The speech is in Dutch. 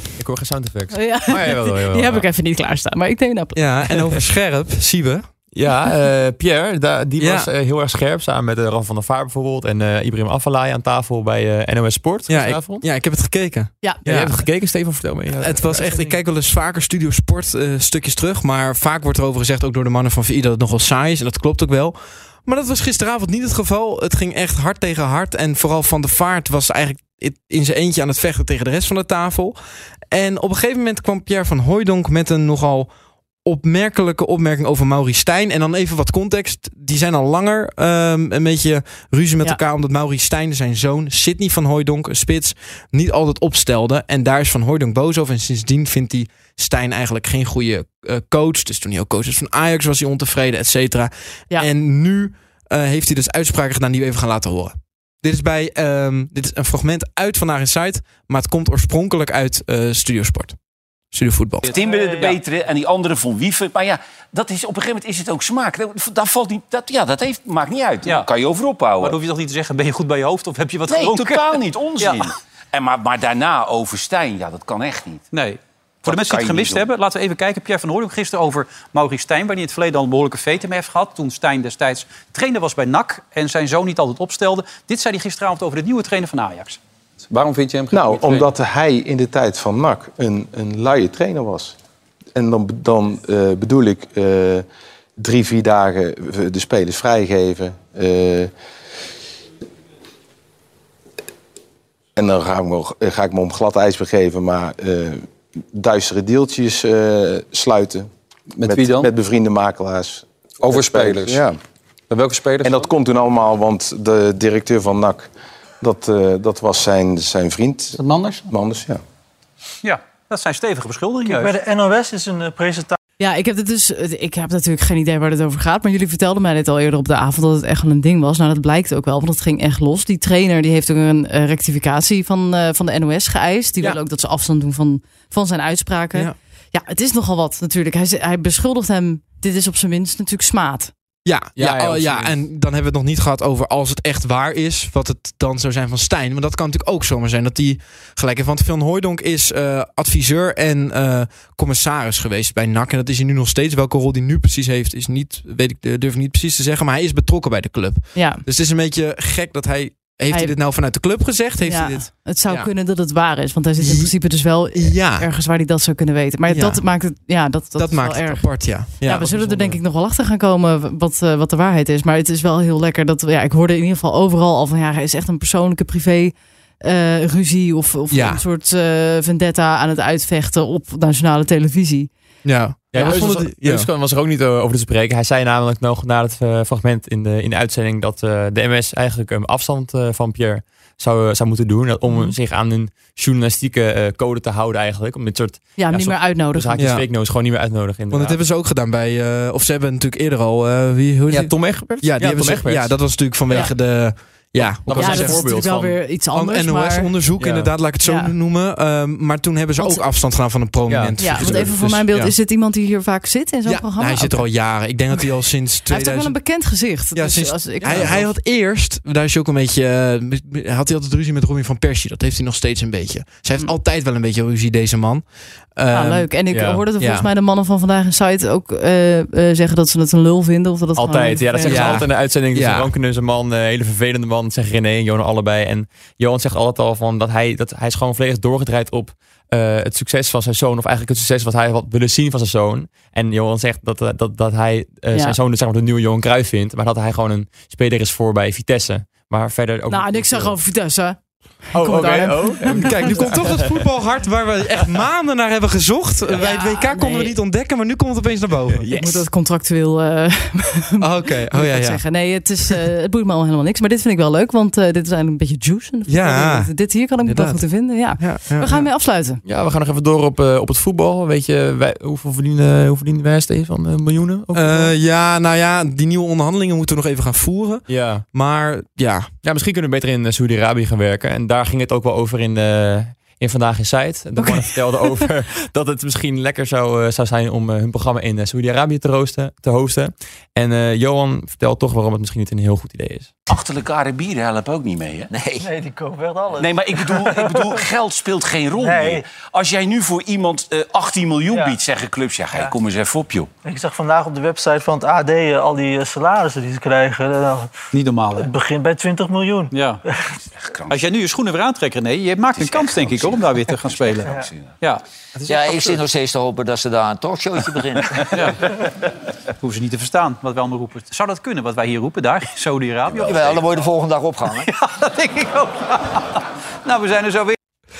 Ik hoor geen sound effects. Oh, Ja, jawel, jawel, die heb ja. ik even niet klaarstaan, maar ik neem een applaus. ja, en over scherp, Siebe. Ja, eh, Pierre, da- die Ja. was eh, heel erg scherp. Samen met eh, Ralf van der Vaart bijvoorbeeld. En eh Ibrahim Afellay aan tafel bij eh, NOS Sport Ja ik, gisteravond. ja, ik heb het gekeken. Ja. Ja, ja. Je hebt het gekeken, Stefan, vertel me. Ja, Het was echt, ik kijk wel eens vaker Studio Sport eh, stukjes terug. Maar vaak wordt erover gezegd, ook door de mannen van VI, dat het nogal saai is. En dat klopt ook wel. Maar dat was gisteravond niet het geval. Het ging echt hard tegen hard. En vooral Van de Vaart was eigenlijk in zijn eentje aan het vechten tegen de rest van de tafel. En op een gegeven moment kwam Pierre van Hooijdonk met een nogal opmerkelijke opmerking over Mauri Stijn. En dan even wat context. Die zijn al langer ehm, een beetje ruzie met Ja. elkaar. Omdat Mauri Stijn zijn zoon, Sidney van Hooijdonk, een spits, niet altijd opstelde. En daar is Van Hooijdonk boos over. En sindsdien vindt hij Stijn eigenlijk geen goede eh, coach. Dus toen hij ook coach was van Ajax was hij ontevreden, et cetera. Ja. En nu eh, heeft hij dus uitspraken gedaan die we even gaan laten horen. Dit is, bij, ehm, dit is een fragment uit Vandaag in Zuid, maar het komt oorspronkelijk uit eh Studiosport. Studiovoetbal. Timber de betere en die andere van Wiever. Maar ja, dat is, op een gegeven moment is het ook smaak. Dat, dat valt niet, dat, ja, dat heeft, maakt niet uit. Ja. Daar kan je over Maar ophouden. dan hoef je toch niet te zeggen, ben je goed bij je hoofd of heb je wat nee, gedronken? totaal niet. Onzin. Ja. En maar, maar daarna over Stijn, ja, dat kan echt niet. Nee. Voor de Dat mensen kan die je het niet gemist doen. hebben, laten we even kijken. Pierre van Hooydonk gisteren over Maurice Stijn... waar hij in het verleden al een behoorlijke vetem heeft gehad... toen Stijn destijds trainer was bij NAC en zijn zoon niet altijd opstelde. Dit zei hij gisteravond over de nieuwe trainer van Ajax. Waarom vind je hem geen Nou, goede omdat hij in de tijd van NAC een, een luie trainer was. En dan, be- dan eh, bedoel ik eh, drie, vier dagen eh, de spelers vrijgeven. eh, en dan ga ik, me, ga ik me om glad ijs begeven, maar eh, duistere deeltjes eh, sluiten. Met wie dan? Met bevriende makelaars. trainer? Over Met spelers. Ja. Bij welke spelers? En dat komt toen allemaal, want de directeur van NAC, dat, eh, dat was zijn, zijn vriend. Manders? Manders, ja. Ja, dat zijn stevige beschuldigingen. Bij de NOS is een eh, presentatie. Ja, ik heb dit dus. Ik heb natuurlijk geen idee waar dit over gaat. Maar jullie vertelden mij dit al eerder op de avond dat het echt wel een ding was. Nou, dat blijkt ook wel, want het ging echt los. Die trainer die heeft ook een eh, rectificatie van, eh, van de NOS geëist. Die Ja. wil ook dat ze afstand doen van, van zijn uitspraken. Ja. Ja. het is nogal wat natuurlijk. Hij, ze- hij beschuldigt hem. Dit is op zijn minst natuurlijk smaad. Ja, ja, Ja, ja, oh, ja, absoluut. en dan hebben we het nog niet gehad over als het echt waar is, wat het dan zou zijn van Stijn. Want dat kan natuurlijk ook zomaar zijn dat die gelijk heeft. Want Van Hooijdonk is eh, adviseur en eh, commissaris geweest bij NAC. En dat is hij nu nog steeds. Welke rol hij nu precies heeft, is niet, weet ik, eh, durf ik niet precies te zeggen. Maar hij is betrokken bij de club. Ja. Dus het is een beetje gek dat hij. Heeft hij, Hij- dit nou vanuit de club gezegd? Heeft ja. hij dit? Het zou Ja. kunnen dat het waar is. Want hij zit in Ja. principe dus wel Ja, ergens waar hij dat zou kunnen weten. Maar Ja. dat maakt het. Ja, dat, dat, dat, is maakt wel het erg. apart, ja. Ja, we wat zullen er bijzonder. denk ik nog wel achter gaan komen wat, eh, wat de waarheid is. Maar het is wel heel lekker dat ja, ik hoorde in ieder geval overal al van ja, hij is echt een persoonlijke privé eh, ruzie of, of Ja. een soort eh, vendetta aan het uitvechten op nationale televisie. Ja, Ja, Ja, ik Heus vond was, het- ja. Heus was er ook niet eh, over te spreken. Hij zei namelijk nog na het eh, fragment in de, in de uitzending dat eh, de MS eigenlijk een afstand eh, van Pierre zou, eh, zou moeten doen. dat- Om Mhm. zich aan een journalistieke eh, code te houden eigenlijk. Om dit soort Ja, hem niet zo- dus meer uitnodigen. zaakjes Ja. fake news gewoon niet meer uitnodigen. want dat inderdaad. hebben ze ook gedaan bij. eh, of ze hebben natuurlijk eerder al. eh, wie, hoe heet ja, die? Tom Egbert? Ja, die hebben Tom ze- Egbert. ja, dat was natuurlijk vanwege de. Ja, was ja, een dat is voorbeeld natuurlijk wel van- weer iets anders. maar, NOS-onderzoek, Ja. inderdaad, laat ik het zo Ja. noemen. Ehm, maar toen hebben ze Want- ook afstand gedaan van een prominent ja, want figuur. even voor Dus- mijn beeld, ja. is dit iemand die hier vaak zit in zo'n Ja, nou, programma? hij zit er Oké. al jaren. Ik denk dat hij al sinds Hij heeft ook wel een 2000... bekend gezicht. Ja, dus sinds- als ik, Hij, hij had eerst, daar is hij ook een beetje, eh, met- met- had hij altijd ruzie met Robin van Persie. Dat heeft hij nog steeds een beetje. Zij heeft Hm. altijd wel een beetje ruzie, deze man. Ah, Ehm, leuk. En ik ja, hoorde ja. volgens mij de mannen van vandaag een site ook eh, eh, zeggen dat ze het een lul vinden. Of dat het gewoon Altijd, ja, dat zeggen ze Ja. altijd in de uitzending. Dus Ja. een rankeneuze man, een hele vervelende man, zeggen René en Johan allebei. En Johan zegt altijd al van dat hij, dat hij is gewoon volledig doorgedraaid op eh, het succes van zijn zoon. Of eigenlijk het succes wat hij had willen zien van zijn zoon. En Johan zegt dat, eh, dat, dat hij eh, Ja. zijn zoon dus, zeg maar, de nieuwe Johan Cruijff vindt. Maar dat hij gewoon een speler is voor bij Vitesse. Maar verder ook Nou, niet en ik zeg veel. gewoon Vitesse. Oh, kom uit oké, Arnhem. oh, oké. Kijk, nu komt toch dat voetbalhart waar we echt maanden naar hebben gezocht. Bij het WK konden we nee. niet ontdekken, maar nu komt het opeens naar boven. Ik moet dat contractueel eh, Oké, oh moet ja, ik ja. zeggen. Nee, het, is, eh, het boeit me al helemaal niks. Maar dit vind ik wel leuk, want eh, dit is eigenlijk een beetje juice. in de Ja. voetbalwereld. Dit hier kan ik me wel goed Inderdaad. te vinden, ja. Ja, ja, We ja. gaan mee afsluiten. Ja, we gaan nog even door op, eh, op het voetbal. Weet je, wij, hoeveel verdienen, hoe verdienen wij, Stefan? Eh, miljoenen? Ook voetbal? Eh, ja, nou ja, die nieuwe onderhandelingen moeten we nog even gaan voeren. ja. Maar ja, Ja, misschien kunnen we beter in eh, Saudi-Arabië gaan werken. En daar ging het ook wel over in, eh, in in Vandaag in Site. De mannen vertelden over dat het misschien lekker zou, eh, zou zijn om eh, hun programma in eh, Saudi-Arabië te, roosten- te hosten. En eh, Johan vertelt toch waarom het misschien niet een heel goed idee is. Achterlijke Arabieren helpen ook niet mee, hè? Nee. Nee, die kopen echt alles. Nee, maar ik bedoel, ik bedoel geld speelt geen rol Nee. meer. Als jij nu voor iemand eh, 18 miljoen Ja. biedt, zeggen clubs... Ja, hey, kom eens even op, joh. Ik zag vandaag op de website van het AD eh, al die eh, salarissen die ze krijgen. Eh, nou, Niet normaal, hè? het begint bij 20 miljoen. Ja. krank. Als jij nu je schoenen weer aantrekt, René, je maakt een kans, denk ik, hoor, om daar weer te gaan spelen. Ja, Ja, ik zit nog steeds te hopen dat ze daar een talkshowtje beginnen. dat hoeven ze niet te verstaan, wat wij allemaal roepen. Zou dat kunnen, wat wij hier roepen, daar, in Saudi-Arabië? Jawel, dan word je de volgende dag opgehangen. Dat denk ik ook. Nou, we zijn er zo weer.